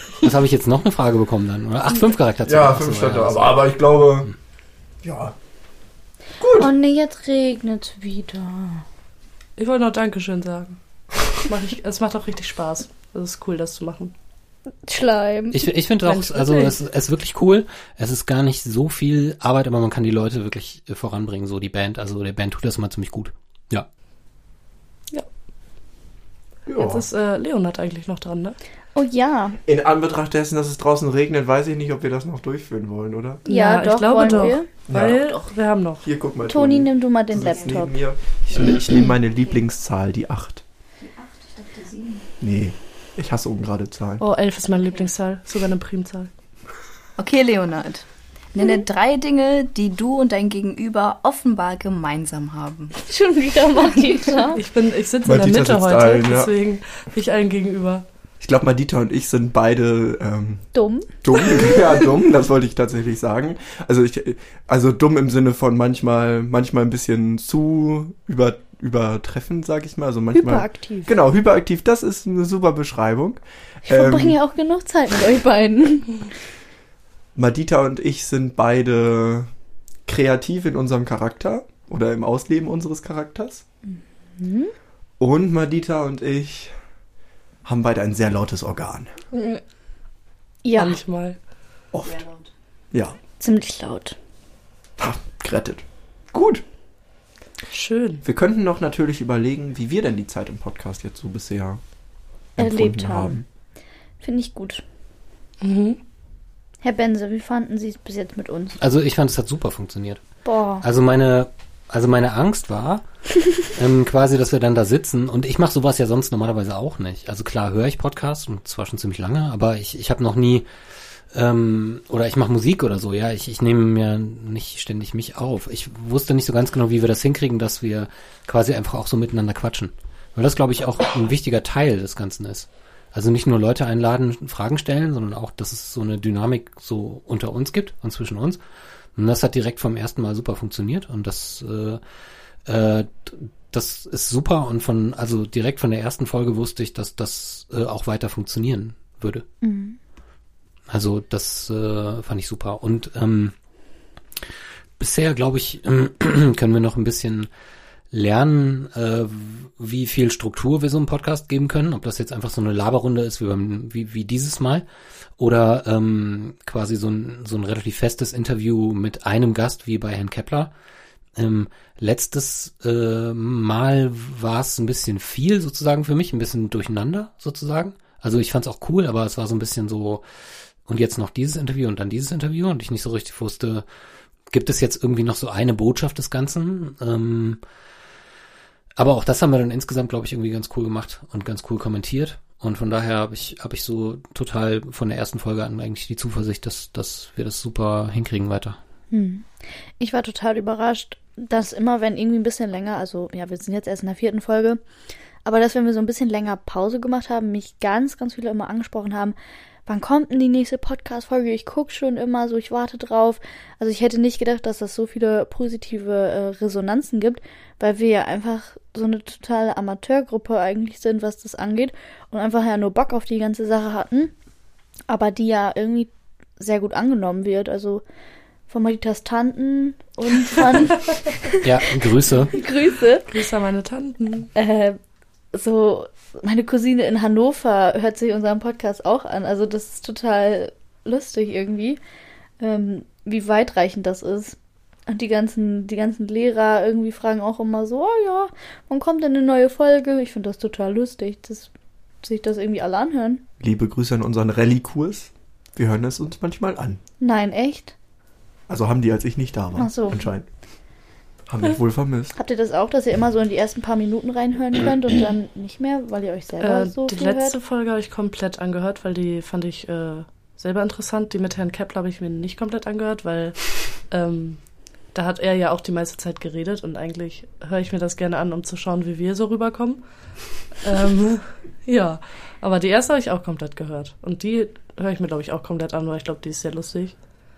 Was habe ich jetzt noch eine Frage bekommen dann? Oder? Ach, fünf Charakter. Ja, fünf stand da. Aber, aber ich glaube, ja. Oh nee, jetzt regnet wieder. Ich wollte noch Dankeschön sagen. Mach ich, es macht auch richtig Spaß. Es ist cool, das zu machen. Schleim. Ich, ich finde auch, Mensch, also wirklich. es, es ist wirklich cool. Es ist gar nicht so viel Arbeit, aber man kann die Leute wirklich äh, voranbringen, so die Band. Also der Band tut das mal ziemlich gut. Ja. ja. Jetzt ist äh, Leonard eigentlich noch dran, ne? Oh ja. In Anbetracht dessen, dass es draußen regnet, weiß ich nicht, ob wir das noch durchführen wollen, oder? Ja, Ja, ich doch, glaube wollen doch. wir. Weil wir haben noch. Hier, guck mal. Toni, nimm du mal den Du sitzt Laptop. Neben mir. Ich, ich nehme meine Lieblingszahl, die 8. Die 8? Ich dachte 7. Nee, ich hasse oben gerade Zahlen. Oh, elf ist meine Lieblingszahl. Sogar eine Primzahl. Okay, Leonard. Nenne drei Dinge, die du und dein Gegenüber offenbar gemeinsam haben. Schon wieder Matita. Ich bin, ich sitze in der Martita Mitte sitzt heute, allen, ja. deswegen bin ich allen gegenüber. Ich glaube, Madita und ich sind beide ähm, Dumm. dumm. ja, dumm, das wollte ich tatsächlich sagen. Also ich, also dumm im Sinne von manchmal, manchmal ein bisschen zu über, übertreffend, sag ich mal. Also manchmal. Hyperaktiv. Genau, hyperaktiv, das ist eine super Beschreibung. Ich verbringe Ähm, ja auch genug Zeit mit euch beiden. Madita und ich sind beide kreativ in unserem Charakter oder im Ausleben unseres Charakters. Mhm. Und Madita und ich haben beide ein sehr lautes Organ. Ja, Manchmal. Oft. Ja, ziemlich laut. ha, gerettet. Gut. Schön. Wir könnten noch natürlich überlegen, wie wir denn die Zeit im Podcast jetzt so bisher empfunden Erlebt haben. haben. Finde ich gut. Mhm. Herr Benze, wie fanden Sie es bis jetzt mit uns? Also ich fand, es hat super funktioniert. Boah. Also meine, also meine Angst war ähm, quasi, dass wir dann da sitzen und ich mache sowas ja sonst normalerweise auch nicht. Also klar höre ich Podcasts und zwar schon ziemlich lange, aber ich, ich habe noch nie ähm, oder ich mache Musik oder so, ja, ich, ich nehme mir nicht ständig mich auf. Ich wusste nicht so ganz genau, wie wir das hinkriegen, dass wir quasi einfach auch so miteinander quatschen. Weil das, glaube ich, auch ein wichtiger Teil des Ganzen ist. Also nicht nur Leute einladen, Fragen stellen, sondern auch, dass es so eine Dynamik so unter uns gibt und zwischen uns. Und das hat direkt vom ersten Mal super funktioniert und das, äh, äh, d- das ist super und von, also direkt von der ersten Folge wusste ich, dass das äh, auch weiter funktionieren würde. Mhm. Also das äh, fand ich super. ähm, Und ähm, bisher, glaube ich, können wir noch ein bisschen lernen, äh, wie viel Struktur wir so einem Podcast geben können, ob das jetzt einfach so eine Laberrunde ist wie, beim, wie, wie dieses Mal oder ähm, quasi so ein, so ein relativ festes Interview mit einem Gast wie bei Herrn Kepler. Ähm, letztes äh, Mal war es ein bisschen viel sozusagen für mich, ein bisschen durcheinander sozusagen. Also ich fand es auch cool, aber es war so ein bisschen so, und jetzt noch dieses Interview und dann dieses Interview und ich nicht so richtig wusste, gibt es jetzt irgendwie noch so eine Botschaft des Ganzen? Ähm, aber auch das haben wir dann insgesamt, glaube ich, irgendwie ganz cool gemacht und ganz cool kommentiert. Und von daher habe ich, habe ich so total von der ersten Folge an eigentlich die Zuversicht, dass, dass wir das super hinkriegen weiter. Hm. Ich war total überrascht, dass immer, wenn irgendwie ein bisschen länger, also ja, wir sind jetzt erst in der vierten Folge, aber dass, wenn wir so ein bisschen länger Pause gemacht haben, mich ganz, ganz viele immer angesprochen haben, wann kommt denn die nächste Podcast-Folge? Ich gucke schon immer so, ich warte drauf. Also ich hätte nicht gedacht, dass das so viele positive äh, Resonanzen gibt, weil wir ja einfach so eine totale Amateurgruppe eigentlich sind, was das angeht und einfach ja nur Bock auf die ganze Sache hatten, aber die ja irgendwie sehr gut angenommen wird. Also von Maritas Tanten und von Ja, Grüße. Grüße. Grüße an meine Tanten. Äh, so, meine Cousine in Hannover hört sich unseren Podcast auch an. Also, das ist total lustig irgendwie, ähm, wie weitreichend das ist. Und die ganzen, die ganzen Lehrer irgendwie fragen auch immer so, oh ja, wann kommt denn eine neue Folge? Ich finde das total lustig, dass sich das irgendwie alle anhören. Liebe Grüße an unseren Rallye-Kurs. Wir hören es uns manchmal an. Nein, echt? Also haben die, als ich nicht da war. Ach so. Anscheinend. Haben mich wohl vermisst. Habt ihr das auch, dass ihr immer so in die ersten paar Minuten reinhören könnt und dann nicht mehr, weil ihr euch selber Äh, so die viel letzte hört? Folge habe ich komplett angehört, weil die fand ich äh, selber interessant. Die mit Herrn Kepler habe ich mir nicht komplett angehört, weil ähm, da hat er ja auch die meiste Zeit geredet und eigentlich höre ich mir das gerne an, um zu schauen, wie wir so rüberkommen. ähm, ja, aber die erste habe ich auch komplett gehört. Und die höre ich mir, glaube ich, auch komplett an, weil ich glaube, die ist sehr lustig.